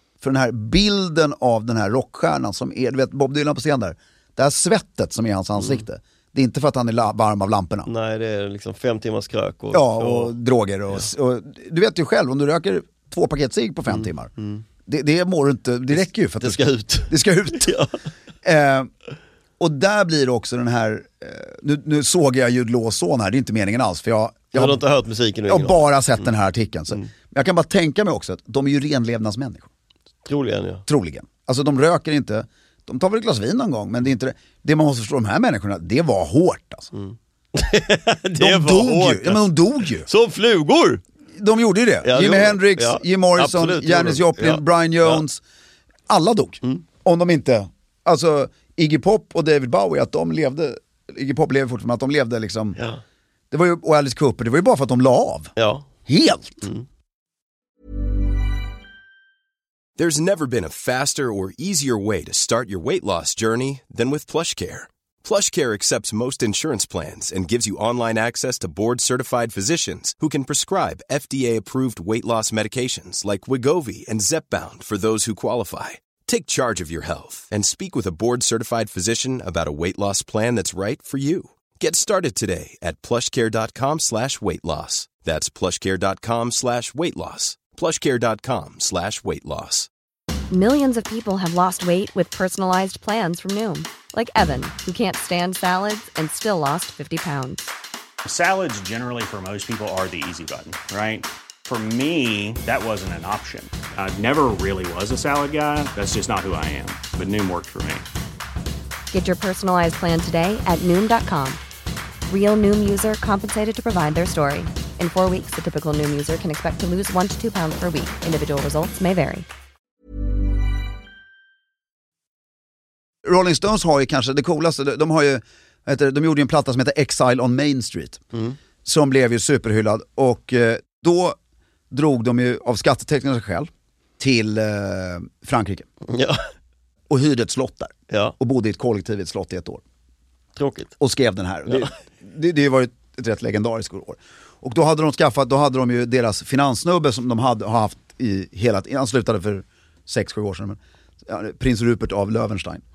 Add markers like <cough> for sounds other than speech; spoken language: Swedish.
För den här bilden av den här rockstjärnan som är, du vet Bob Dylan på scen där. Det här svettet som är hans ansikte. Mm. Det är inte för att han är la- varm av lamporna. Nej, det är liksom fem timmars krök och, Ja, och droger och, och Du vet ju själv, om du röker två paket cigg på fem timmar. Det, det mår du inte, det räcker ju för att Mm, det du ska <laughs> ut. det ska ut. <laughs> Ja. Eh, och där blir det också den här, eh, nu, nu såg jag Jude Laws son här, det är inte meningen alls för jag, Jag jag, har inte Mm. hört musiken nu. jag har Ingvar. bara sett den här artikeln. Så. Jag kan bara tänka mig också att de är ju renlevnadsmänniskor, Troligen ja. troligen. Alltså de röker inte, de tar väl ett glas vin någon gång men det är inte det. Det man måste förstå, de här människorna, det var hårt alltså. Mm. Det De var dog hårt. alltså. ju, ja, men de dog ju. Som flugor! De gjorde ju det. Ja, det Jimi gjorde de. Hendrix, Ja, Jim Morrison, absolut, det Janis gjorde de. Joplin, Ja. Mm. Brian Jones. Alla dog. Om de inte, alltså Iggy Pop och David Bowie, att de levde, Iggy Pop lever fortfarande, att de levde liksom, Ja. det var ju, och Alice Cooper, det var ju bara för att de la av. ja. Helt! There's never been a faster or easier way to start your weight loss journey than with PlushCare. PlushCare accepts most insurance plans and gives you online access to board-certified physicians who can prescribe FDA-approved weight loss medications like Wigovi and Zepbound for those who qualify. Take charge of your health and speak with a board-certified physician about a weight loss plan that's right for you. Get started today at plushcare.com slash weight loss. That's plushcare.com slash weight loss. plushcare.com slash weight loss. Millions of people have lost weight with personalized plans from Noom, like Evan, who can't stand salads and still lost 50 pounds. Salads, generally, for most people, are the easy button, right? For me, that wasn't an option. I never really was a salad guy. That's just not who I am. But Noom worked for me. Get your personalized plan today at Noom.com. Real Noom user compensated to provide their story. In four weeks, the typical Noom user can expect to lose one to two pounds per week. Individual results may vary. Rolling Stones har ju kanske det coolaste, de, de har ju, vad heter det, de gjorde ju en platta som heter Exile on Main Street. Mm. Som blev ju superhyllad och eh, då drog de ju av skattetekniska skäl till eh, Frankrike ja. <laughs> och hyrde ett slott där. Ja, och bodde i ett kollektiv i ett slott i ett år. tråkigt. Och skrev den här. Det, det, det var ju ett rätt legendariskt år. Och då hade de skaffat, då hade de ju deras finanssnubbe som de hade, har haft i hela, han slutade för 6-7 år sedan. Men, ja, prins Rupert av Löwenstein.